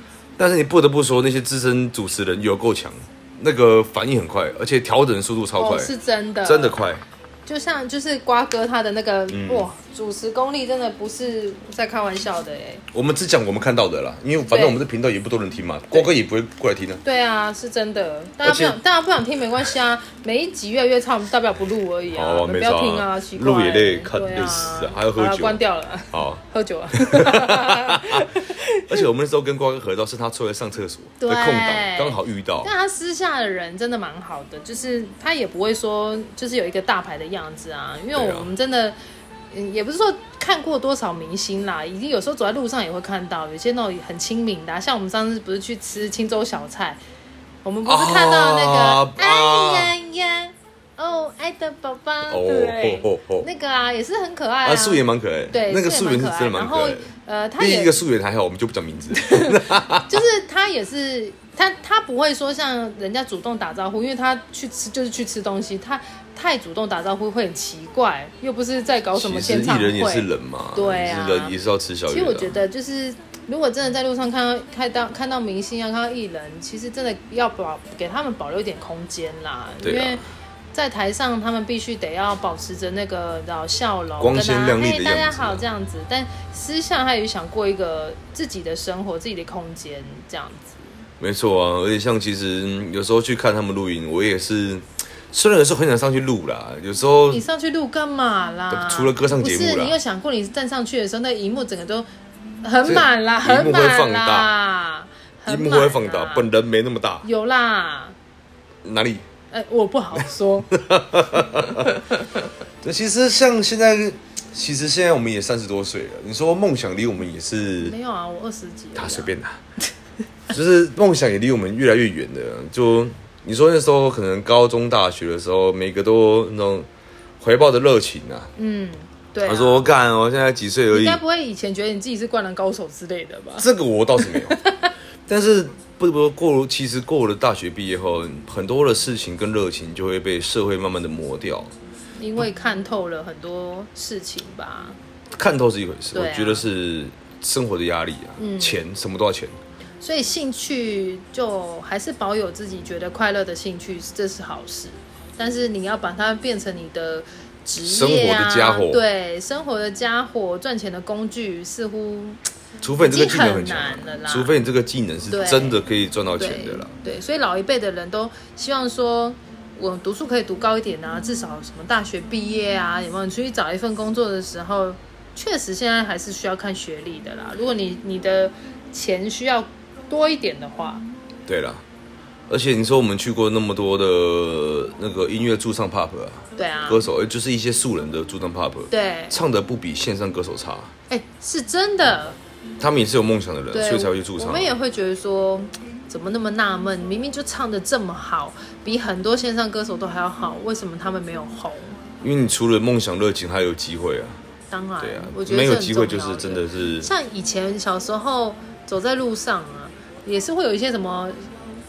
但是你不得不说那些资深主持人有够强，那个反应很快，而且调整速度超快，哦，是真的，真的嗯快。就像就是瓜哥他的那个、哇，主持功力真的不是在开玩笑的哎。我们只讲我们看到的啦，因为反正我们的频道也不多人听嘛，郭哥也不会过来听 啊。对啊，是真的。大家不而且想，大家不想听没关系啊。每一集越来越差，我们大不了不录而已啊。好啊你们不没差啊要听啊，奇怪、录也累看对累啊死啊还要喝好啦酒关掉了，好，喝酒啊了。而且我们那时候跟瓜哥合照，是他出来上厕所的对空档，刚好遇到。但他私下的人真的蛮好的，就是他也不会说就是有一个大牌的样子啊，因为对啊我们真的。嗯，也不是说看过多少明星啦，已经有时候走在路上也会看到，有些那种很亲民的啊、像我们上次不是去吃青州小菜，我们不是看到那个、啊啊哎呀呀，哦，爱的宝宝，哦对吼吼吼那个啊也是很可爱啊，啊，素颜蛮可爱，对，那个素素颜是可真的爱蛮然可后爱的。呃，他第也一个素颜还好，我们就不讲 名字。就是他也是他他不会说像人家主动打招呼，因为他去吃就是去吃东西，他太主动打招呼会很奇怪，又不是在搞什么其实现场艺人也是会。人嘛，对啊是人也是要吃宵夜的其啊。实我觉得就是。如果真的在路上看到看到看到明星啊，看到艺人，其实真的要保给他们保留一点空间啦，因对啊为在台上他们必须得要保持着那个然后笑容，光鲜亮丽的跟大家嘿大样家子啊好这样子。但私下他也想过一个自己的生活、自己的空间这样子。没错啊，而且像其实嗯有时候去看他们录音，我也是，虽然有时候很想上去录啦，有时候你上去录干嘛啦？除了歌唱节目啦不是，你有想过你站上去的时候，那荧幕整个都很满啦，这个很荧幕会满放啦，荧很啊幕满会放大啦，本人没那么大，有啦。哪里？哎、我不好 说，那其实像现在，其实现在我们也三十多岁了，你说梦想离我们也是没有啊，我二十几了。他随便啦， 就是梦想也离我们越来越远的。就你说那时候可能高中、大学的时候，每个都那种回报的热情啊。嗯，对、啊。他说：“干，我现在几岁而已你应，该不会以前觉得你自己是灌篮高手之类的吧？这个我倒是没有。 但是不得不过了，其实过了大学毕业后，很多的事情跟热情就会被社会慢慢的磨掉。因为看透了很多事情吧。看透是一回事，对啊嗯我觉得是生活的压力啊，钱什么都要钱。所以兴趣就还是保有自己觉得快乐的兴趣，这是好事。但是你要把它变成你的职业生活啊，的家伙对，生活的家伙，赚钱的工具，似乎除非你这个技能很强已经很难了啊，啦除非你这个技能是对真的可以赚到对钱的啦。对，所以老一辈的人都希望说。我读书可以读高一点嗯啊，至少什么大学毕业啊，有没有？你出去找一份工作的时候，确实现在还是需要看学历的啦。如果你你的钱需要多一点的话，对啦，而且你说我们去过那么多的那个音乐驻唱 pub 啊，对啊，歌手，呃就是一些素人的驻唱 pub，对，唱的不比线上歌手差，哎、是真的，他们也是有梦想的人，对，所以才会去驻唱啊我们。也会觉得说，怎么那么纳闷？明明就唱的这么好，比很多线上歌手都还要好，为什么他们没有红？因为你除了梦想热情，还有机会啊，当然，对啊我，觉得没有这很机会就重要是真的是像以前小时候走在路上啊，也是会有一些什么，